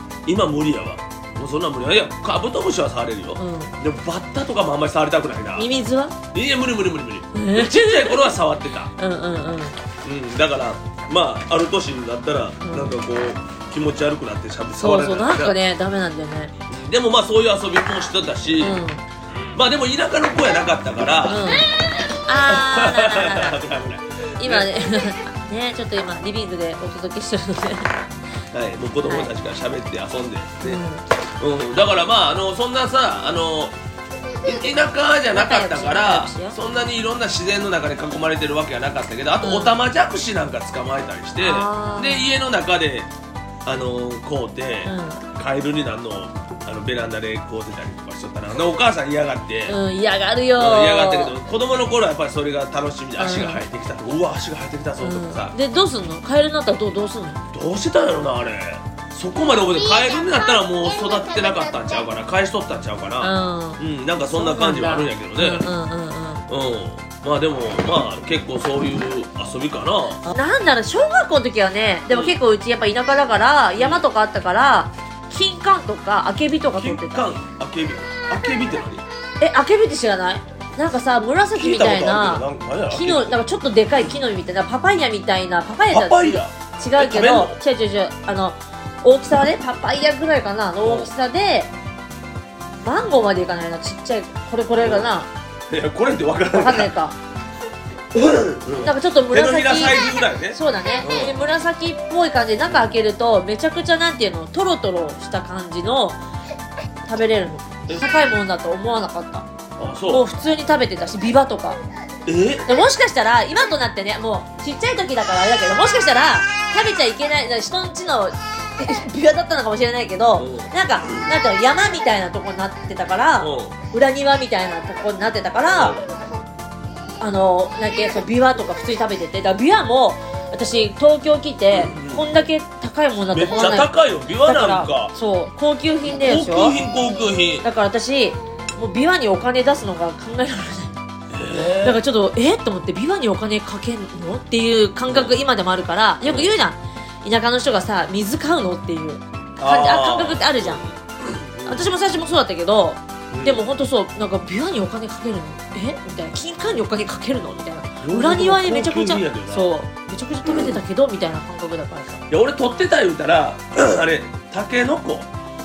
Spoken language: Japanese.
今無理やわもうそんなん無理やいやカブトムシは触れるよ、うでもバッタとかもあんまり触りたくないなんミミズはいや無理無理無理無理えちっちゃい頃は触ってたうんうんうんうんだからまあある年になったら、んなんかこう気持ち悪くなってしゃぶそ触うれそうなないんかねダメなんだよねでもまあそういう遊びもしてたし、うんうんまあでも田舎の子やなかったから、あーなななな危ない危ない今ね ねちょっと今リビングでお届けしてるので、はい、もう子供たちが喋って遊んで、ねうん、だからまああのそんなさあのい田舎じゃなかったから仲良くしようそんなにいろんな自然の中に囲まれてるわけはなかったけどあとうんオタマジャクシなんか捕まえたりして、あーで家の中であのこうて、うカエルになんのあのベランダでこうてたりとかしとったなでお母さん嫌がって、ん、うん、嫌がるよー嫌がったけど子供の頃はやっぱりそれが楽しみで足が生えてきたとか、うわ足が生えてきたぞとかさ、うん、でどうすんのカエルになったらどうどうすんのどうしてたんやろなあれそこまで覚えてカエルになったらもう育ってなかったんちゃうかな返しとったんちゃうかなううん、なんかそんな感じはあるんやけどねうんうんうんうんうん、まあでもまあ結構そういう遊びかななんだろう小学校の時はねでも結構うちやっぱ田舎だから山とかあったから金柑とかあけびとか取金ってた管あけびあけびって何えあけびって知らないなんかさ紫聞いみたこたいとあなるけどなんか何や木のなんかちょっとでかい木の実みたいなパパイヤみたいなパパイヤパパイじヤゃ違うけど違う違う違うあの大きさはねパパイヤぐらいかなの大きさでマンゴーまでいかないなちっちゃいこれこれかないやこれってわからわかなんいないかうんなんかちょっと手のひ紫らサイズぐらいねそうだね、うんで紫っぽい感じで中開けるとめちゃくちゃなんていうのトロトロした感じの食べれるのえ高いものだと思わなかったあもそうう普通に食べてたしビバとかえでもしかしたら今となってねもうちっちゃい時だからあれだけどもしかしたら食べちゃいけない人んち のビバだったのかもしれないけど、うんなんかなんか山みたいなとこになってたから、う裏庭みたいなとこになってたから、あのなんかそうビワとか普通に食べててだからビワも私東京来て、うんうんこんだけ高いものだんめとっち思わゃない高いよビワなだんからそう高級品でしょ高級品高級品だから私もうビワにお金出すのが考えられないえだからちょっとえっと思ってビワにお金かけんのっていう感覚今でもあるからよく言うじゃん田舎の人がさ水買うのっていう感じああー感覚ってあるじゃん私も最初もそうだったけどうんでも本当そうなんかビワにお金かけるのえみたいな金管にお金かけるのみたい両方とな裏も庭でめちゃくちゃ高級品やけどなそうめちゃくちゃ食べてたけどみたいな感覚だからさいや俺取ってた言うたらあれタケノコ